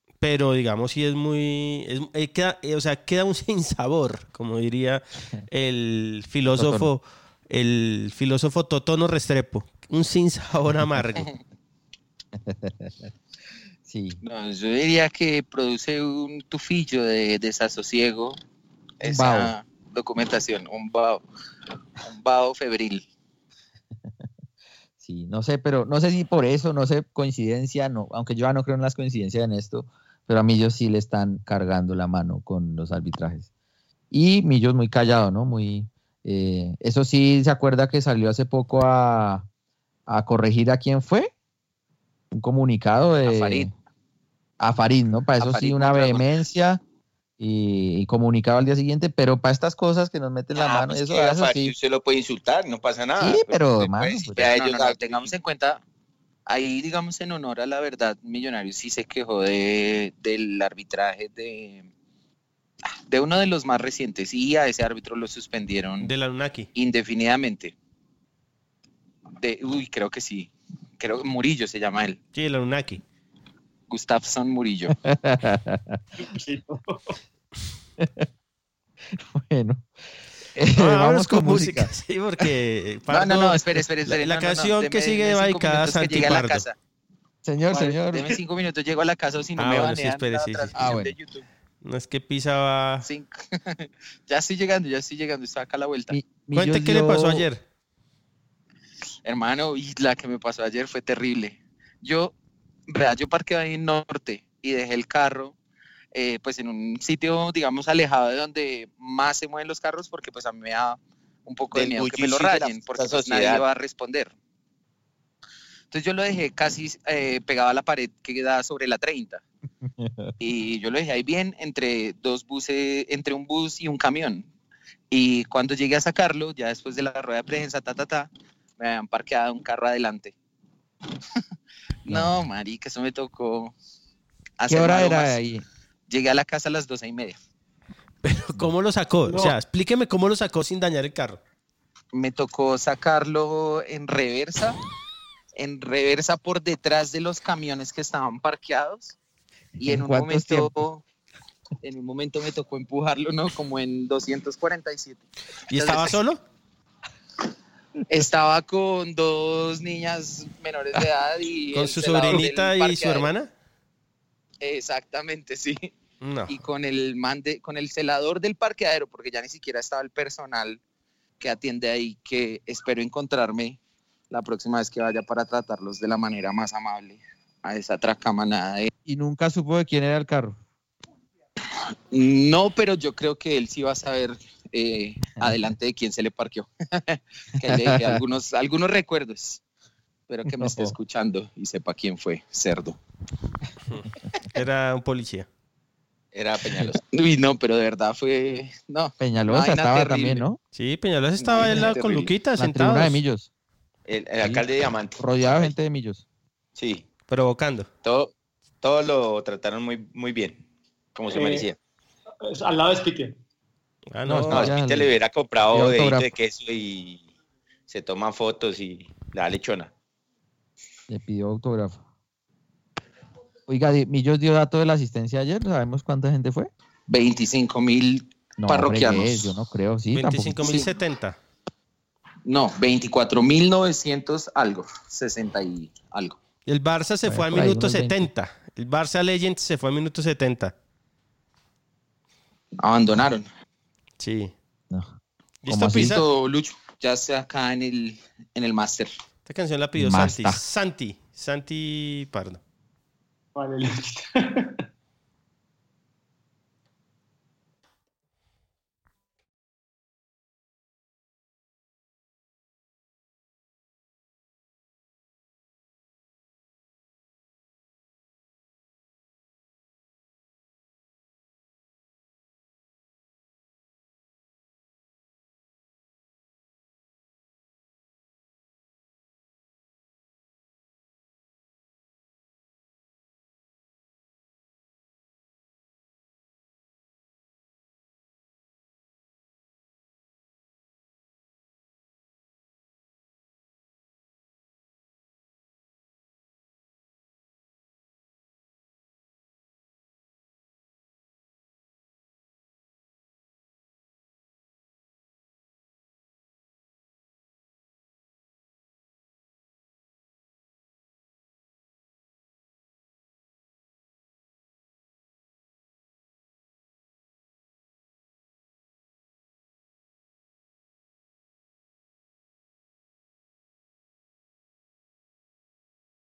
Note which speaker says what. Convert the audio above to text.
Speaker 1: pero digamos, sí es muy. es- eh, queda, eh, o sea, queda un sinsabor, como diría el filósofo, el filósofo Totono Restrepo. Un sinsabor amargo.
Speaker 2: Sí.
Speaker 3: no, yo diría que produce un tufillo de desasosiego esa documentación, un vaho, un vaho febril.
Speaker 2: Sí, no sé, pero no sé si por eso, no sé, coincidencia, no, aunque yo ya no creo en las coincidencias en esto, pero a Millos sí le están cargando la mano con los arbitrajes. Y Millos muy callado, ¿no? Muy, eh, eso sí, ¿se acuerda que salió hace poco a, a corregir a quién fue? Un comunicado de...
Speaker 3: A Farid.
Speaker 2: A Farid, ¿no? Para eso sí, una vehemencia y, y comunicado al día siguiente, pero para estas cosas que nos meten la
Speaker 4: Ah,
Speaker 2: mano,
Speaker 4: pues
Speaker 2: eso,
Speaker 4: que a
Speaker 2: eso
Speaker 4: Farid
Speaker 2: sí.
Speaker 4: usted lo puede insultar, no pasa nada.
Speaker 2: Sí, pero, mano, pues,
Speaker 3: No,
Speaker 4: ellos
Speaker 3: no, no,
Speaker 4: hab-
Speaker 3: tengamos en cuenta, ahí digamos en honor a la verdad, Millonarios sí se quejó de, del arbitraje de, de uno de los más recientes y a ese árbitro lo suspendieron
Speaker 1: De la Lunaki.
Speaker 3: indefinidamente. De, uy, creo que sí. Creo que Murillo se llama él.
Speaker 1: Sí, de la Lunaki.
Speaker 3: Gustafson Murillo.
Speaker 5: Sí.
Speaker 2: bueno. Eh,
Speaker 1: Ah,
Speaker 2: vamos con música.
Speaker 1: Sí, porque.
Speaker 3: No, no, no,
Speaker 1: Pardo-
Speaker 3: espere, espere, espere.
Speaker 1: La,
Speaker 3: no, no, no,
Speaker 1: canción que
Speaker 3: deme-
Speaker 1: sigue va dedicada a Santi
Speaker 3: llegue a la
Speaker 1: Pardo.
Speaker 3: casa.
Speaker 2: Señor,
Speaker 5: Vale,
Speaker 2: señor.
Speaker 3: Deme cinco minutos, llego a la casa o si no
Speaker 1: Ah,
Speaker 3: me
Speaker 1: bueno, sí,
Speaker 3: banean
Speaker 1: espere,
Speaker 3: la
Speaker 1: sí, sí.
Speaker 2: Ah, bueno.
Speaker 3: de YouTube.
Speaker 1: No es que Pisa va.
Speaker 3: Ya estoy llegando, ya estoy llegando, estoy acá a la vuelta.
Speaker 2: Mi-
Speaker 1: Cuente qué le pasó ayer.
Speaker 3: Hermano, y la que me pasó ayer fue terrible. Yo, vea, yo parqué ahí en Norte y dejé el carro, eh, pues en un sitio, digamos, alejado de donde más se mueven los carros, porque pues a mí me da un poco de miedo que me lo rayen, porque pues, nadie va a responder. Entonces yo lo dejé casi eh, pegado a la pared que da sobre la 30. Y yo lo dejé ahí bien entre dos buses, entre un bus y un camión. Y cuando llegué a sacarlo, ya después de la rueda de prensa, ta, ta, ta, me habían parqueado un carro adelante. No, marica, eso me tocó.
Speaker 2: ¿Qué
Speaker 3: hacer
Speaker 2: hora era ahí?
Speaker 3: Llegué a la casa a las doce y media.
Speaker 1: ¿Cómo lo sacó?
Speaker 3: No.
Speaker 1: O sea, explíqueme cómo lo sacó sin dañar el carro.
Speaker 3: Me tocó sacarlo en reversa, en reversa por detrás de los camiones que estaban parqueados. Y
Speaker 2: ¿En
Speaker 3: en un momento, en un momento me tocó empujarlo, ¿no? Como en 247.
Speaker 1: ¿Y estaba solo?
Speaker 3: Estaba con dos niñas menores de edad y
Speaker 1: ¿Con su sobrinita y su hermana?
Speaker 3: Exactamente, sí.
Speaker 1: No.
Speaker 3: Y con el man de- con el celador del parqueadero, porque ya ni siquiera estaba el personal que atiende ahí, que espero encontrarme la próxima vez que vaya para tratarlos de la manera más amable a esa tracamanada. de-
Speaker 2: Y nunca supo de quién era el carro.
Speaker 3: No, pero yo creo que él sí va a saber eh, adelante de quién se le parqueó. que le dejé algunos, algunos recuerdos. Espero que me esté escuchando y sepa quién fue, cerdo.
Speaker 1: Era un policía.
Speaker 4: Era Peñalosa.
Speaker 3: Uy, no, pero de verdad fue. No.
Speaker 2: Peñalosa estaba
Speaker 3: terrible.
Speaker 2: también, ¿no?
Speaker 1: Sí, Peñalosa estaba en la, con. Luquita sentado.
Speaker 2: de Millos.
Speaker 4: El, el alcalde de Diamante.
Speaker 2: Rodeado de gente de Millos.
Speaker 4: Sí.
Speaker 1: Provocando.
Speaker 4: Todo, todo lo trataron muy, muy bien, como se
Speaker 6: Eh,
Speaker 4: merecía.
Speaker 6: Es al lado de Spitia.
Speaker 1: Ah,
Speaker 2: No,
Speaker 1: no.
Speaker 4: No,
Speaker 2: ya le-
Speaker 4: hubiera comprado
Speaker 2: autógrafo.
Speaker 4: de queso y se toman fotos y la lechona.
Speaker 2: Le pidió autógrafo. Oiga, Millos dio dato de la asistencia ayer. ¿Sabemos cuánta gente fue?
Speaker 3: 25 mil
Speaker 2: No,
Speaker 3: parroquianos.
Speaker 2: yo no creo, sí. tampoco.
Speaker 1: 25.070.
Speaker 3: No, 24.900 algo, 60 y algo.
Speaker 1: El Barça se
Speaker 2: Por
Speaker 1: fue al minuto
Speaker 2: unos 20.
Speaker 1: 70. El Barça Legends se fue al minuto 70.
Speaker 3: Abandonaron.
Speaker 1: Sí.
Speaker 2: No.
Speaker 1: ¿Listo. Pisa?
Speaker 3: Lucho, ya está acá en el, en el máster.
Speaker 1: Esta canción la pidió. Santi. Santi. Santi Pardo.
Speaker 6: Vale, listo.